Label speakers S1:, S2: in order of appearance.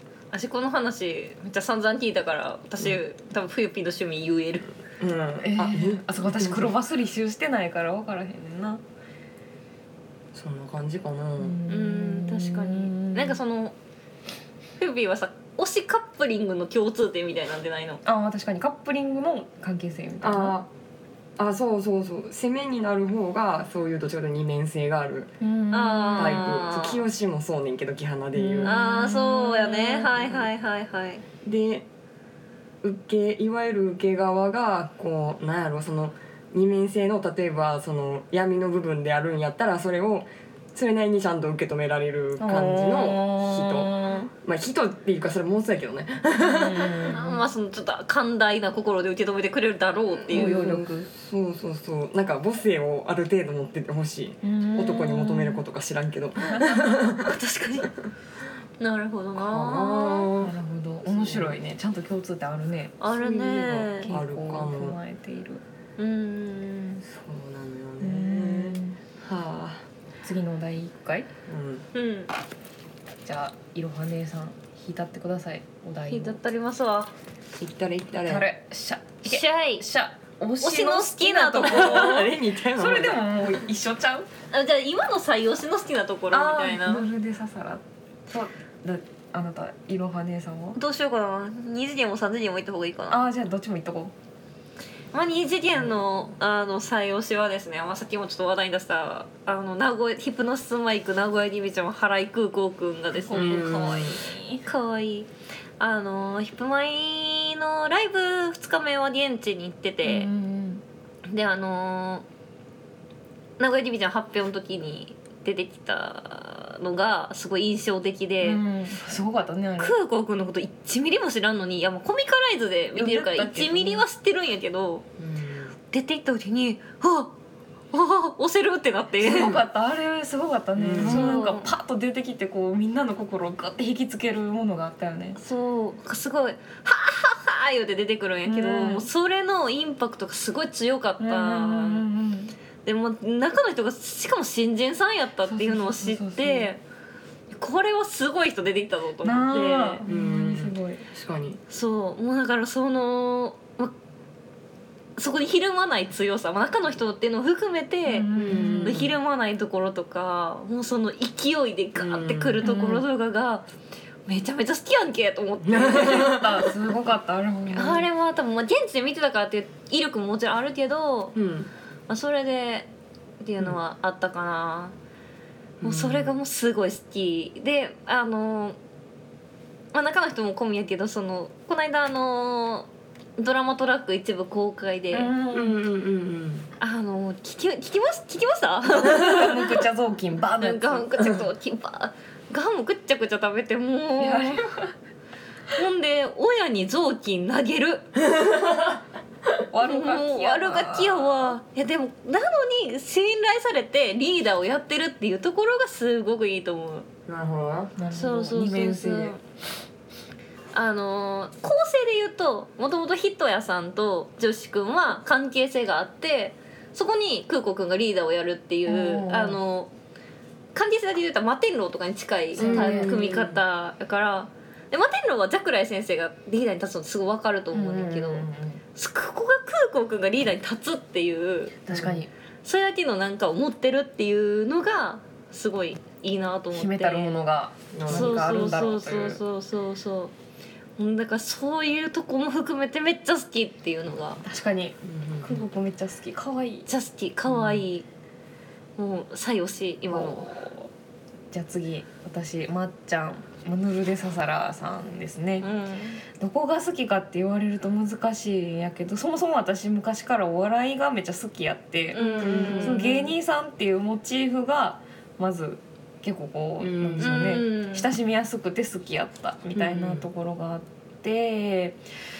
S1: 私この話めっちゃ散々聞いたから私、多分冬ピーの趣味言える
S2: うん、
S3: えー
S2: あえ
S3: あそうか私黒バス履修してないから分からへんねんな
S2: そんな感じかな、
S1: うん確かになんかその冬ピーはさ推しカップリングの共通点みたいなんじゃないの
S3: あー確かにカップリングの関係性みたいな
S2: ああそうそうそう攻めになる方がそういうどちらかというと二面性がある
S3: うん
S1: あー
S2: タイプそう清志もそうねんけど木花でいうう、
S3: ん
S1: ああそうやねはいはいはいはい
S2: で受けいわゆる受け側がこうなんやろその二面性の例えばその闇の部分であるんやったらそれをそれなりにちゃんと受け止められる感じの人まあ人っていうかそれもうそうやけどね
S3: 人
S1: あ まあそのちょっと寛大な心で受け止めてくれるだろうっていう
S3: 包
S1: よ
S3: 容
S1: うな
S3: 力
S2: そうそうそうなんか母性をある程度持っててほしい男に求めることか知らんけ ど
S1: 確かになるほどな
S3: な
S2: あ
S3: るほど面白いねちゃんと共通点あるね
S1: あるね
S3: 傾向を踏まえている
S1: うん
S2: そうなのよ
S3: う
S2: ね
S3: ん
S2: はあ
S3: 次の第一回
S2: うん
S1: うん
S3: じゃあいろは姉さん引いたってくださいお題を
S1: 引いたったりますわ
S2: 行ったれ行ったれ
S3: たれしゃいけ
S1: シャイ
S3: しゃ推
S1: 推しの好きなところ
S2: あれみたいな
S3: それでももう一緒ちゃう
S1: あじゃあ今の採用しの好きなところみた い
S3: あ
S1: な
S3: ールでささらそうだあなたいろは姉さんは
S1: どうしようかな2次元も3次元も行った方がいいかな
S3: あーじゃあどっちも言っとこ
S1: まあ、2次元のあの採用しはですね、まあ、さっきもちょっと話題に出したあの名古屋ヒプノシスマイク名古屋リミちゃん原井空港くんがです
S3: う
S1: ね
S2: うん
S3: 可愛い
S1: かわいいあのヒプマイのライブ2日目は現地に行ってて、
S3: うん
S1: であのー名古屋リミちゃん発表の時に出てきたのがすごい印象的
S3: う
S1: で。
S3: んすごかったねあれ
S1: 空港くんのこと1ミリも知らんのにいやもうコミカライズで見てるから1ミリは知ってるんやけど
S2: うん
S1: 出て行った時に「ああ押せる!」ってなって
S3: すごかったあれすごかったね、
S2: うん
S3: もうなんかパッと出てきてこうみんなの心をガッて引きつけるものがあったよね
S1: そうすごい「はあはあはあ」ー言うて出てくるんやけど、
S3: うん
S1: もうそれのインパクトがすごい強かった、
S3: うんうんうんうん
S1: でも中の人がしかも新人さんやったっていうのを知っ
S3: そうそうそう
S1: てこれはすごい人出てきたぞと思って
S3: なあ、
S2: う
S3: うんん、すごい。
S2: 確かに
S1: そうもうだからその、ま、そこにひるまない強さ、ま、中の人っていうのを含めて、
S2: うん
S1: でひるまないところとかもうその勢いでガーってくるところとかが、めちゃめちゃ好きやんけと思って。
S3: あすごかったあれほんまに
S1: あれは多分、まあ、現地で見てたからっていう威力ももちろんあるけど、
S2: うん
S1: まあ、それでっていうのはあったかな、もうそれがもうすごい好きであの、まあ、中の人も込みやけどそのこの間あのドラマトラック一部公開で、
S3: うん
S2: うんうんうん
S1: あの聞き聞きます聞きました
S3: ガムクチャ雑巾バーのやつ
S1: ガムくちゃくちゃバーガムくっちゃくちゃ食べてもう
S3: いやあれ
S1: ほんで親に雑巾投げる
S3: 悪ガ
S1: もう
S3: キやな
S1: 悪ガキやわいやでもなのに信頼されてリーダーをやってるっていうところがすごくいいと思う
S2: なるほどな
S3: なるほど
S1: そうそう
S3: 二
S1: そう
S3: 面
S1: そ
S3: 性で
S1: うあのー構成で言うともともとヒットヤさんと女子くんは関係性があってそこに空子くんがリーダーをやるっていう
S3: おー
S1: あのー関係性だけで言うと摩天楼とかに近い
S3: そうね
S1: 組み方やからで摩天楼はジャクライ先生がリーダーに立つのすごい分かると思うねんだけど、
S3: うんうんうん
S1: そこが空子くんがリーダーに立つっていう
S3: 確かに
S1: それだけのなんかを持ってるっていうのがすごいいいなと思って
S3: 秘めたるものが何
S1: そう
S3: かあ
S1: そ
S3: る
S1: うん
S3: だろ
S1: そう
S3: うとい
S1: そう
S3: う
S1: そうそうそううんだからそういうとこも含めてめっちゃ好きっていうのが
S3: 確かに
S2: うん
S3: クボコめっちゃ好き可愛い
S1: めっちゃ好き可愛いもう最推し今の
S3: じゃあ次私まっちゃんまぬるでささらさんですね、
S1: う
S3: どこが好きかって言われると難しいんやけどそもそも私昔からお笑いがめっちゃ好きやって、
S1: ん
S3: その芸人さんっていうモチーフがまず結構こう、
S2: う
S3: なん
S2: ん
S3: でしょうね、親しみやすくて好きやったみたいなところがあって、